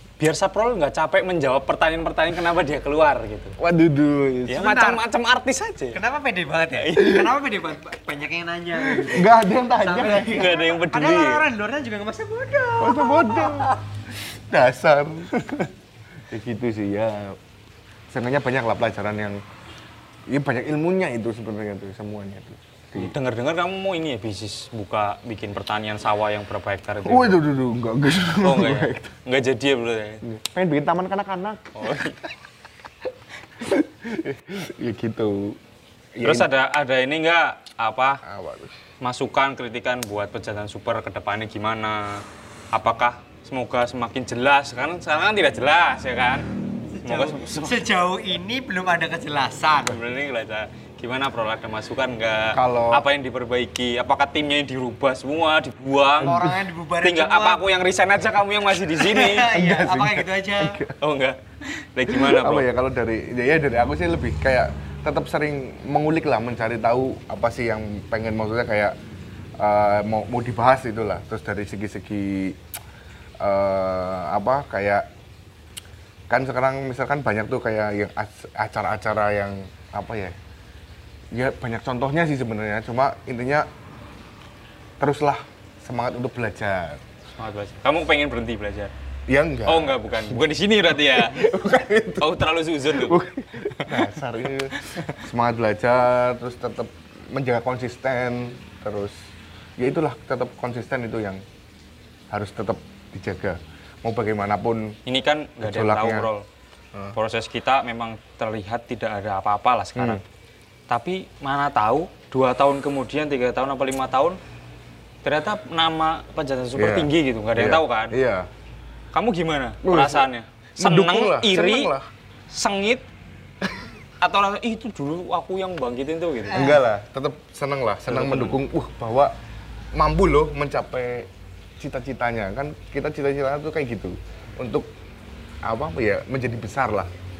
biar Saprol nggak capek menjawab pertanyaan-pertanyaan kenapa dia keluar gitu. Waduh, duh. Ya Sebentar. macam-macam artis aja. Kenapa pede banget ya? Iya. Kenapa pede banget? Ba- Banyak yang nanya. gitu. Nggak ada yang tanya. Sampai- Nggak ada yang peduli. Ada orang-orang di luarnya juga nggak masa bodoh. Masa bodoh. Dasar. ya gitu sih ya. Senangnya banyak lah pelajaran yang ya banyak ilmunya itu sebenarnya tuh semuanya tuh. Di- Dengar-dengar kamu mau ini ya bisnis buka bikin pertanian sawah yang berapa hektar itu. Waduh, duh, duh, enggak, enggak. Oh enggak ya? Enggak jadi ya belum ya? Pengen bikin taman kanak-kanak. ya gitu. Ya, Ah, Terus ada ada ini enggak apa apa tuh? masukan kritikan buat pejalan super ke depannya gimana? Apakah semoga semakin jelas kan sekarang kan tidak jelas ya kan? Semoga Sejauh, sem- sem- sejauh ini belum ada kejelasan. sebenarnya ini kelihatan. gimana Prol ada masukan enggak? Kalau- apa yang diperbaiki? Apakah timnya yang dirubah semua, dibuang? Orangnya dibubarin Tinggal semua. apa aku yang resign aja kamu yang masih di sini? Enggak Iya, sih, apa kayak enggak. gitu aja. oh enggak. Nah, gimana, apa Bro? ya kalau dari ya, ya dari aku sih lebih kayak tetap sering mengulik lah mencari tahu apa sih yang pengen maksudnya kayak eh, mau mau dibahas itulah terus dari segi-segi eh, apa kayak kan sekarang misalkan banyak tuh kayak yang ac- acara-acara yang apa ya ya banyak contohnya sih sebenarnya cuma intinya teruslah semangat untuk belajar Semangat belajar. Kamu pengen berhenti belajar? ya enggak Oh enggak, bukan. Bukan di sini berarti ya. Kau terlalu suzon tuh. dasar ini. semangat belajar terus tetap menjaga konsisten terus ya itulah tetap konsisten itu yang harus tetap dijaga mau bagaimanapun Ini kan nggak ada yang tahu, Gejolaknya. Ah. Bro. Proses kita memang terlihat tidak ada apa-apa lah sekarang. Hmm. Tapi mana tahu dua tahun kemudian, tiga tahun apa lima tahun, ternyata nama penjata super Iya. tinggi gitu, nggak ada yang Iya. tahu kan? iya Kamu gimana Wih, perasaannya? mendukung Seneng, lah, iri, seneng lah. sengit, atau rasa, "Ih, itu dulu aku yang bangkitin tuh gitu. enggak lah tetap seneng lah senang mendukung uh bahwa mampu loh mencapai cita-citanya kan kita cita-citanya tuh kayak gitu untuk apa ya menjadi besar lah